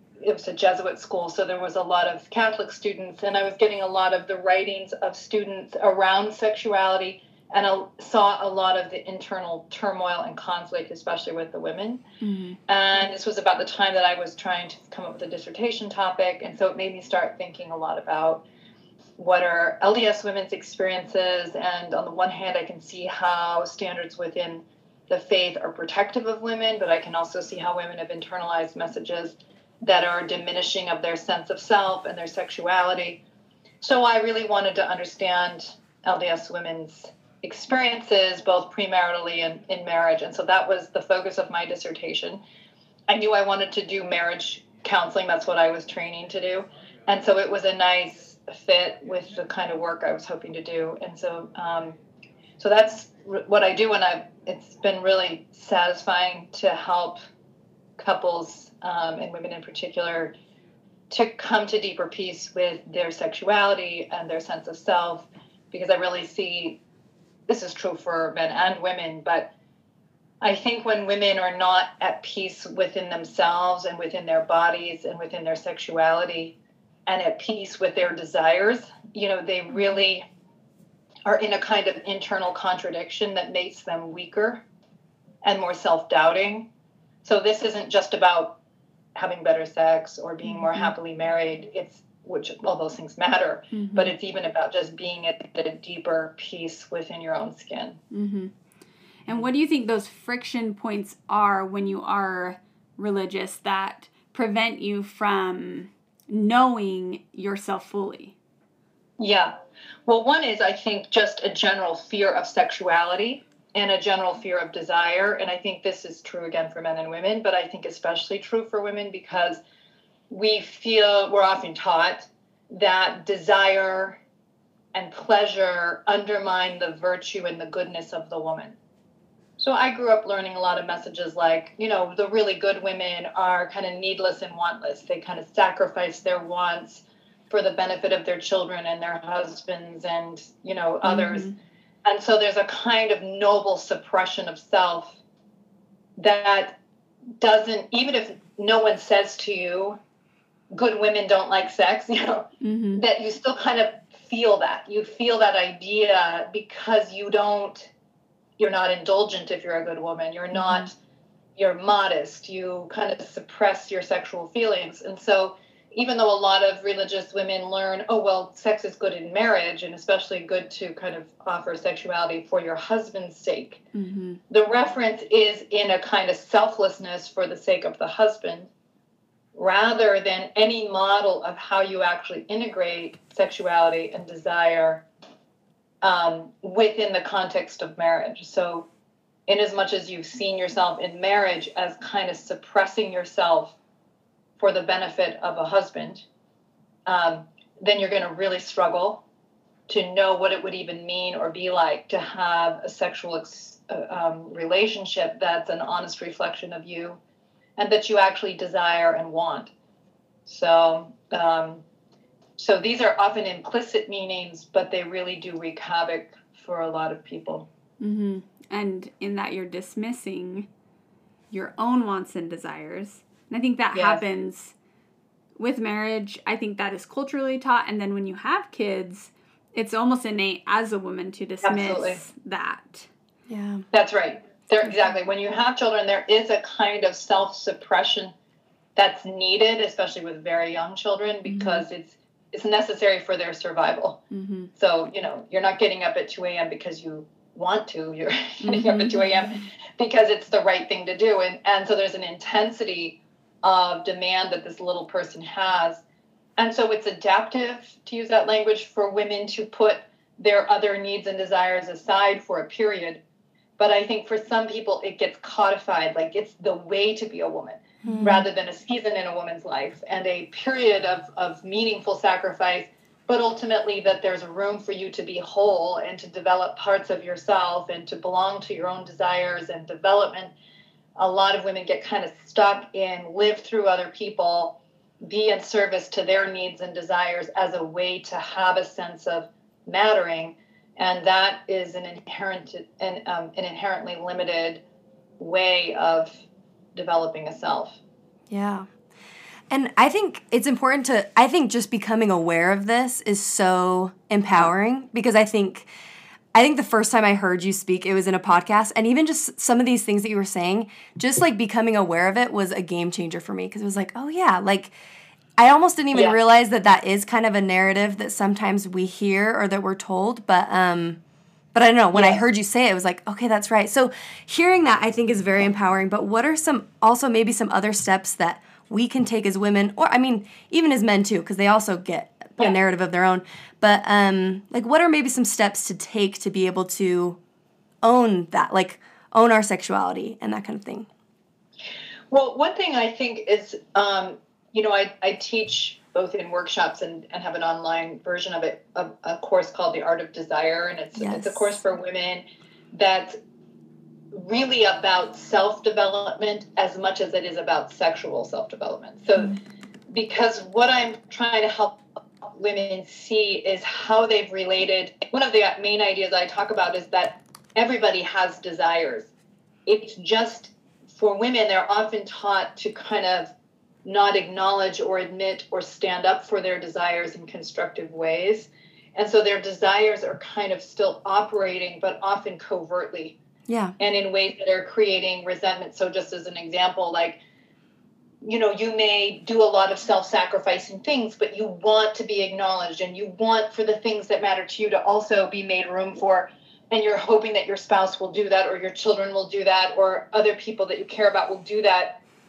it was a Jesuit school, so there was a lot of Catholic students, and I was getting a lot of the writings of students around sexuality, and I saw a lot of the internal turmoil and conflict, especially with the women. Mm-hmm. And this was about the time that I was trying to come up with a dissertation topic, and so it made me start thinking a lot about what are LDS women's experiences, and on the one hand, I can see how standards within the faith are protective of women, but I can also see how women have internalized messages that are diminishing of their sense of self and their sexuality. so I really wanted to understand LDS women's experiences, both premaritally and in marriage. And so that was the focus of my dissertation. I knew I wanted to do marriage counseling, that's what I was training to do. And so it was a nice fit with the kind of work I was hoping to do. And so, um, so that's what I do, and I it's been really satisfying to help couples um, and women in particular to come to deeper peace with their sexuality and their sense of self because I really see this is true for men and women, but I think when women are not at peace within themselves and within their bodies and within their sexuality and at peace with their desires, you know, they really are in a kind of internal contradiction that makes them weaker and more self doubting. So this isn't just about having better sex or being more mm-hmm. happily married. It's which all those things matter, mm-hmm. but it's even about just being at a deeper peace within your own skin. Mm-hmm. And what do you think those friction points are when you are religious that prevent you from knowing yourself fully? Yeah. Well, one is, I think, just a general fear of sexuality and a general fear of desire. And I think this is true again for men and women, but I think especially true for women because we feel we're often taught that desire and pleasure undermine the virtue and the goodness of the woman. So I grew up learning a lot of messages like, you know, the really good women are kind of needless and wantless. They kind of sacrifice their wants for the benefit of their children and their husbands and, you know, others. Mm-hmm and so there's a kind of noble suppression of self that doesn't, even if no one says to you, good women don't like sex, you know, mm-hmm. that you still kind of feel that. You feel that idea because you don't, you're not indulgent if you're a good woman. You're mm-hmm. not, you're modest. You kind of suppress your sexual feelings. And so even though a lot of religious women learn, oh, well, sex is good in marriage and especially good to kind of offer sexuality for your husband's sake, mm-hmm. the reference is in a kind of selflessness for the sake of the husband rather than any model of how you actually integrate sexuality and desire um, within the context of marriage. So, in as much as you've seen yourself in marriage as kind of suppressing yourself for the benefit of a husband, um, then you're going to really struggle to know what it would even mean or be like to have a sexual ex- uh, um, relationship that's an honest reflection of you and that you actually desire and want. So, um, so these are often implicit meanings, but they really do wreak havoc for a lot of people. Mm-hmm. And in that you're dismissing your own wants and desires and I think that yes. happens with marriage. I think that is culturally taught. And then when you have kids, it's almost innate as a woman to dismiss Absolutely. that. Yeah. That's right. There exactly. When you have children, there is a kind of self-suppression that's needed, especially with very young children, mm-hmm. because mm-hmm. it's it's necessary for their survival. Mm-hmm. So, you know, you're not getting up at 2 a.m. because you want to. You're getting up at 2 a.m. Mm-hmm. because it's the right thing to do. And and so there's an intensity of demand that this little person has. And so it's adaptive, to use that language, for women to put their other needs and desires aside for a period. But I think for some people, it gets codified, like it's the way to be a woman mm. rather than a season in a woman's life and a period of, of meaningful sacrifice, but ultimately that there's room for you to be whole and to develop parts of yourself and to belong to your own desires and development a lot of women get kind of stuck in live through other people, be in service to their needs and desires as a way to have a sense of mattering. And that is an inherent an, um, an inherently limited way of developing a self. Yeah. And I think it's important to, I think just becoming aware of this is so empowering because I think I think the first time I heard you speak, it was in a podcast. And even just some of these things that you were saying, just like becoming aware of it was a game changer for me because it was like, oh, yeah, like I almost didn't even yeah. realize that that is kind of a narrative that sometimes we hear or that we're told. But, um, but I don't know, when I heard you say it, it was like, okay, that's right. So hearing that I think is very empowering. But what are some, also maybe some other steps that we can take as women, or I mean, even as men too, because they also get a narrative of their own. But um, like, what are maybe some steps to take to be able to own that, like own our sexuality and that kind of thing? Well, one thing I think is, um, you know, I, I teach both in workshops and, and have an online version of it, a, a course called The Art of Desire. And it's, yes. it's a course for women that's really about self development as much as it is about sexual self development. So, mm-hmm. because what I'm trying to help women see is how they've related. One of the main ideas I talk about is that everybody has desires. It's just for women, they're often taught to kind of not acknowledge or admit or stand up for their desires in constructive ways. And so their desires are kind of still operating, but often covertly. Yeah. And in ways that are creating resentment. So, just as an example, like, you know, you may do a lot of self sacrificing things, but you want to be acknowledged and you want for the things that matter to you to also be made room for and you're hoping that your spouse will do that or your children will do that or other people that you care about will do that